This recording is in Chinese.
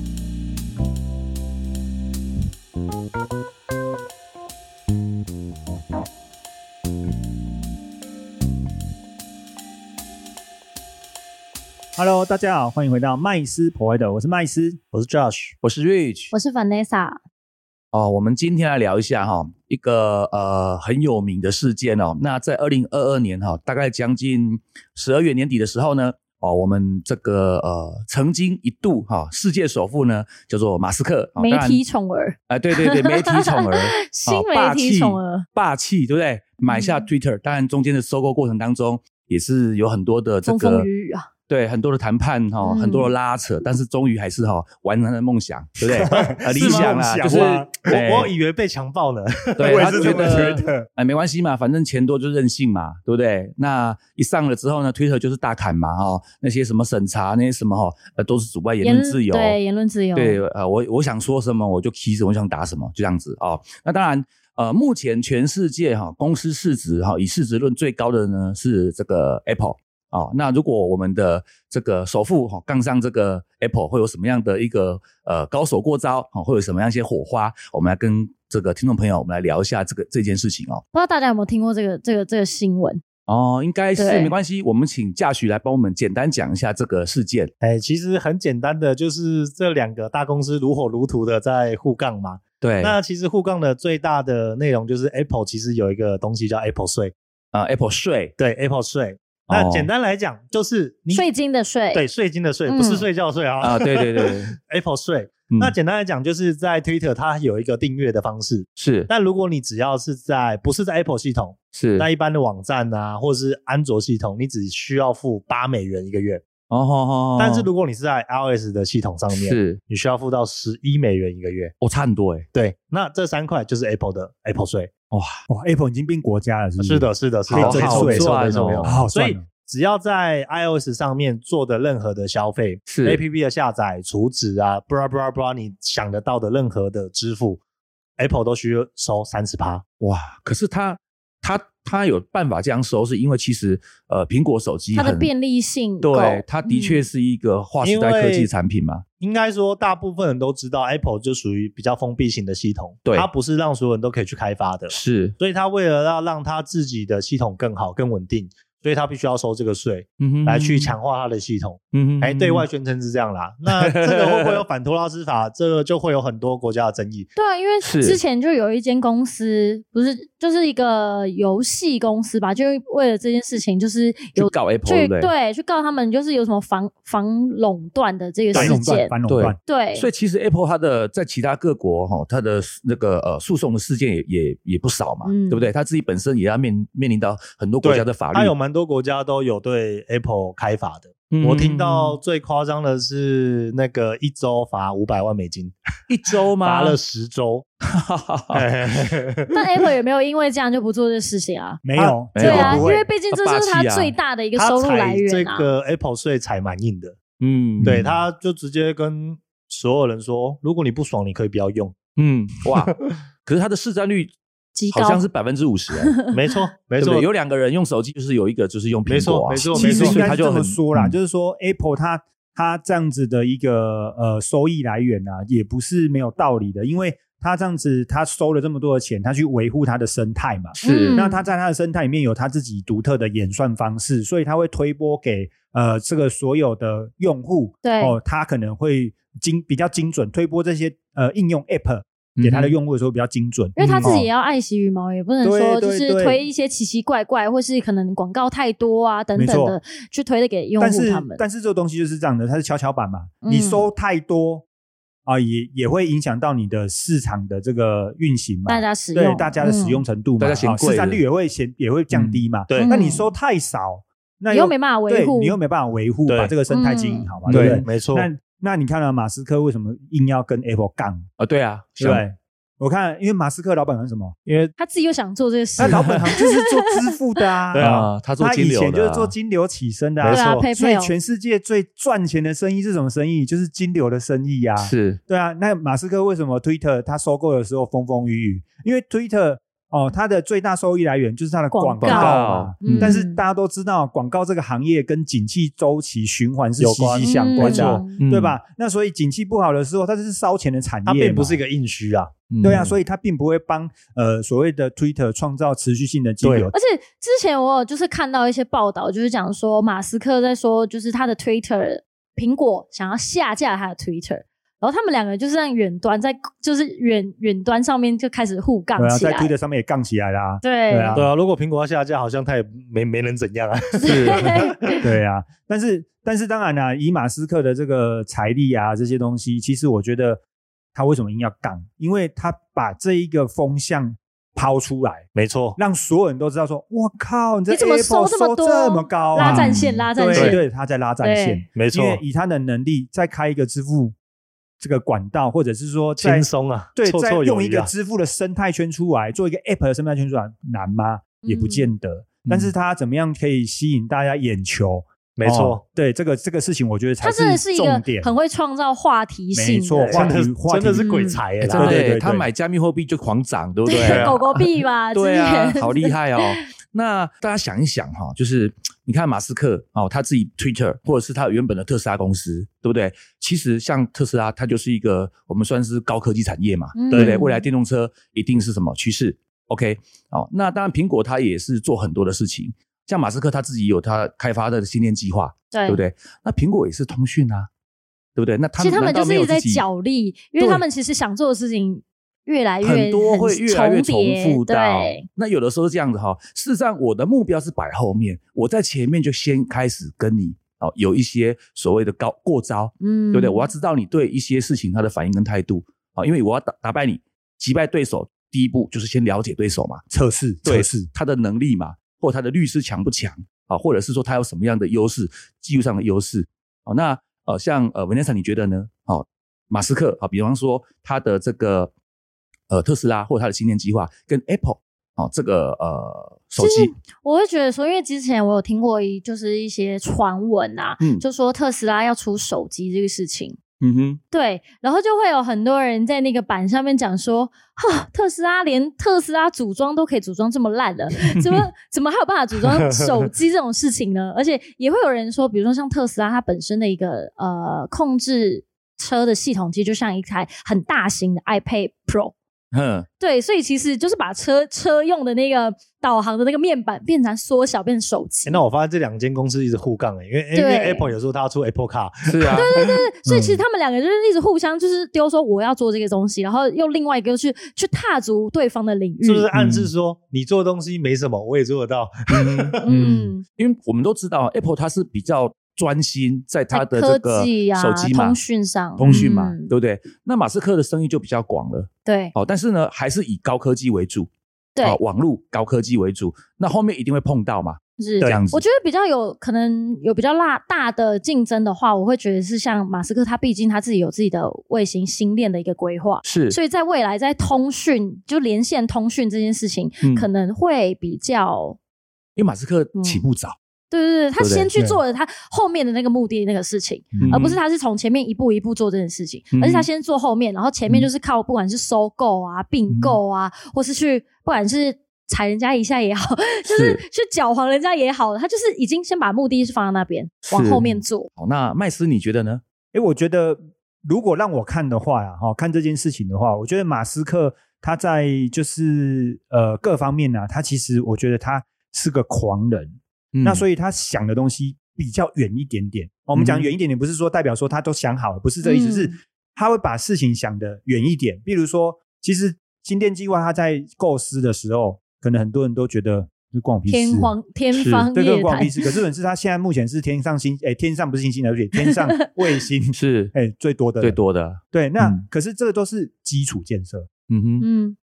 Hello，大家好，欢迎回到麦斯 Provider，我是麦斯，我 是 Josh，我是 Rich 我是 Vanessa，哦，我们今天来聊一下哈、一个呃很有名的事件哦。那在二零二二年哈、大概将近十二月年底的时候呢，哦，我们这个呃曾经一度哈、世界首富呢叫做马斯克，哦、媒当然体宠儿，啊、对对对，媒体宠 儿，新哦媒体宠儿，霸气，霸气，对不对？买下嗯 Twitter，、当然中间的收购过程当中也是有很多的这风个风雨雨啊，对很多的谈判哈、嗯很多的拉扯，但是终于还是哈、完成了梦想，对不 对？呃理是吗想啊啦，就梦是哇哎我我以为被强暴了，对，我也他是这么觉得。哎，没关系嘛，反正钱多就任性嘛，对不对？那一上了之后呢，Twitter 就是大砍嘛，哦，那些什么审查那些什么哈、哦，呃，都是主外言论自由，对言论自由，对，呃，我我想说什么我就 key 什么，我想打什么，就这样子哦。那当然，呃，目前全世界哈、公司市值哈、以市值论最高的呢是这个 Apple 哦。那如果我们的这个首富哈、杠上这个 Apple 会有什么样的一个呃高手过招哦，会有什么样一些火花？我们来跟这个听众朋友，我们来聊一下这个这件事情哦。不知道大家有没有听过这个这个这个新闻？哦，应该是对没关系，我们请驾徐来帮我们简单讲一下这个事件。哎，其实很简单的，就是这两个大公司如火如荼的在互杠嘛。对，那其实互杠的最大的内容就是 Apple 其实有一个东西叫 Apple 税，呃，Apple 税，对 Apple 税。那哦简单来讲，就是你税金的税，对税金的税，嗯不是睡觉税啊、啊。对对 对对， Apple 税。嗯那简单来讲，就是在 Twitter 它有一个订阅的方式。是那如果你只要是在不是在 Apple 系统，是那一般的网站啊，或者是安卓系统，你只需要付八美元一个月。哦吼吼，但是如果你是在 iOS 的系统上面，是你需要付到十一美元一个月。哦，差很多哎，对，那这三块就是 Apple 的 Apple 税。哇，Apple 已经变国家了，是不是？是，的，是的，是好的，好没错，赚没错，没哦错好。好所赚以哦。只要在 iOS 上面做的任何的消费是，APP 的下载、储值啊，bra bra bra，你想得到的任何的支付，Apple 都需要收三十趴。哇！可是他他他有办法这样收，是因为其实呃，苹果手机它的很便利性够，对，它的确嗯是一个划时代科技产品嘛，应该说，大部分人都知道 Apple 就属于比较封闭型的系统，对它不是让所有人都可以去开发的，是，所以它为了要让它自己的系统更好、更稳定，所以它必须要收这个税嗯哼来去，强化它的系统。嗯哼哎、对外宣称是这样啦，那这个会不会有反托拉斯法？这个就会有很多国家的争议。对啊，因为是之前就有一间公司，不是就是一个游戏公司吧，就是为了这件事情，就是有去告 Apple，对去不对对去告他们，就是有什么防防垄断的这个反事垄断，件，反垄对断，对，所以其实 Apple 它的在其他各国哈、它的那个呃诉讼的事件也也也不少嘛，嗯对不对？它自己本身也要面面临到很多国家的法律。它有蛮多国家都有对 Apple 开罚的。嗯我听到最夸张的是那个一周罚五百万美金，一周吗？ 罚了十周。啊 哎但 Apple 有没有因为这样就不做这事情啊？没有，没 对有啊，不因会为毕竟这就是他霸它气啊最大的一个他收入来踩这源啊。个 Apple 税踩蛮硬的， 嗯，对，他就直接跟所有人说，哦如果你不爽，你可以不要用。嗯，哇！ 可是它的市占率极高好像是百分之五十，欸 没错，没对不错对？，有两个人用手机，就是有一个就是用苹没果错，啊没，错，其没实错应。所以该它是就这么很说啦，嗯就是说 Apple 它它这样子的一个呃收益来源啊，也不是没有道理的，因为它这样子它收了这么多的钱，它去维护它的生态嘛，是嗯那它在它的生态里面有它自己独特的演算方式，所以它会推播给呃这个所有的用户，对哦，它可能会精比较精准推播这些呃应用嗯 App 给它的用户的时候比较精准，因为他自己哦也要爱惜羽毛，也不能对说对就是对推一些奇奇怪怪，或是可能广告太多啊等没等错的，去推的给用但户是他们。但是这个东西就是这样的，它是跷跷板嘛，嗯你收太多啊、也也会影响到你的市场的这个运行嘛，大家使对用嗯大家的使用程度嘛，大家嫌啊贵市占率了也会显也会降低嘛。对那你嗯收太少，那你又没办法维对护，你又没办法维护，对把这个生态经营嗯好嘛，对对，不对？没错。那那你看到、马斯克为什么硬要跟 Apple 杠？啊，对啊，对不想对，我看，因为马斯克老板是什么？因为他自己又想做这个事那，老本行就是做支付的 啊，对啊他做他金以流的啊，前就是做金流起身的、没对错啊，佩所佩以哦，全世界最赚钱的生意是什么生意？就是金流的生意呀、啊。是对啊，那马斯克为什么 Twitter 他收购的时候风风雨雨？因为 Twitter 哦，它的最大收益来源就是它的广广告嘛。嗯但是大家都知道，广告这个行业跟景气周期循环是有息关息相关没错的，嗯对？吧？那所以景气不好的时候，它就是烧钱的产业嘛，它并不是一个硬需啊，对啊，所以以它并不会帮呃所谓的 Twitter 创造持续性的金流。而且之前我有就是看到一些报道，就是讲说马斯克在说，就是他的 Twitter 苹果想要下架他的 Twitter，然后他们两个就是在远端在就是远远端上面就开始互杠对啊，起在来， Twitter 上面也杠起来啦。对对啊对啊，如果苹果要下架，好像它也没没能怎样啊。 对啊，但是但是当然啦、以马斯克的这个财力啊这些东西，其实我觉得他为什么硬要杠？因为他把这一个风向抛出来，没错，让所有人都知道说，我靠，你这你怎么 Apple 收这这么多么高啊？拉战线拉战对线，对，他在拉战线，没因错，为以他的能力再开一个支付这个管道，或者是说在轻松啊，对，绰再绰有用一余个啊。支付的生态圈出来，做一个 App 的生态圈出来，难吗？嗯也不见得。但是它怎么样可以吸引大家眼球？嗯没哦错，对这个这个事情，我觉得才他真的是一个重点。很会创造话题性没错的话真题人。的是话题真的是鬼才耶哎，真啦对对的对耶，他买加密货币就狂涨，对不对？对 啊狗狗币嘛，之 对啊前， 好厉害哦！那大家想一想哈、就是你看马斯克哦，他自己 Twitter 或者是他原本的特斯拉公司，对不对？其实像特斯拉，它就是一个我们算是高科技产业嘛，嗯对不对？未来电动车一定是什么趋势？OK，哦，那当然苹果它也是做很多的事情，像马斯克他自己有他开发的芯片计划，对对不对？那苹果也是通讯啊，对不对？那他其实他们难就道是没一有直在自己角力，因为对他们其实想做的事情越来越很多会越来越重叠复到对，。那有的时候是这样子哈、事实上我的目标是摆后面，我在前面就先开始跟你哦有一些所谓的高过招，嗯，对不对？我要知道你对一些事情它的反应跟态度啊、哦因为我要打打败你，击败对手，第一步就是先了解对手嘛，测试测对试，他的能力嘛，或他的律师强不强啊，或者是说他有什么样的优势，技术上的优势啊。那呃，像呃 Vanessa，你觉得呢？哦，马斯克啊，比方说他的这个呃特斯拉或者他的芯片计划跟 Apple 哦这个呃手机，我会觉得说，因为之前我有听过一就是一些传闻啊，嗯就说特斯拉要出手机这个事情。嗯哼，对，然后就会有很多人在那个板上面讲说，哈，特斯拉连特斯拉组装都可以组装这么烂了，怎么怎么还有办法组装手机这种事情呢？而且也会有人说，比如说像特斯拉它本身的一个呃控制车的系统，其实就像一台很大型的 iPad Pro。哼，对，所以其实就是把车车用的那个导航的那个面板变成缩小，变成手机。诶欸那我发现这两间公司一直互杠欸诶，因为因为对 Apple 有时候它要出 Apple Car，是 啊，对对对，所以其实他们两个就是一直互相就是丢说我要做这个东西，然后用另外一个去去踏足对方的领域，是不是暗示说你做的东西没什么，我也做得到？嗯，因为我们都知道 Apple 它是比较专心在它的在这科个技啊手机嘛通。讯上，通讯嘛，嗯对不对？那马斯克的生意就比较广了，对哦，但是呢，还是以高科技为主，对啊，网络高科技为主，那后面一定会碰到嘛，是这样子我觉得比较有可能有比较大大的竞争的话，我会觉得是像马斯克，他毕竟他自己有自己的卫星星链的一个规划，是所以在未来在通讯就连线通讯这件事情，嗯可能会比较。因为马斯克嗯起步早，对对对，他对不对先去对做了他后面的那个目的那个事情，嗯而不是他是从前面一步一步做这件事情，嗯而是他先做后面，然后前面就是靠不管是收购啊、并购啊，或是去不管是踩人家一下也好， 就是去搅黄人家也好，他就是已经先把目的是放在那边，是往后面做。好，那麦斯你觉得呢？诶，我觉得如果让我看的话呀，哈、看这件事情的话，我觉得马斯克他在就是呃各方面呢、他其实我觉得他是个狂人，嗯那所以以他想的东西比较远一点点。我们讲嗯远一点点，不是说代表说他都想好了，不是这个意思，嗯是他会把事情想的远一点。比如说，其实新电计划他在构思的时候，可能很多人都觉得这关我屁事啊，天荒天是方对，夜跟关我谭屁，事。可是问题是，他现在目前是天上星，哎，天上不是星星而且天上 卫星， 是哎最多的最多的，对。那、嗯可是这个都是基础建设，嗯哼，嗯，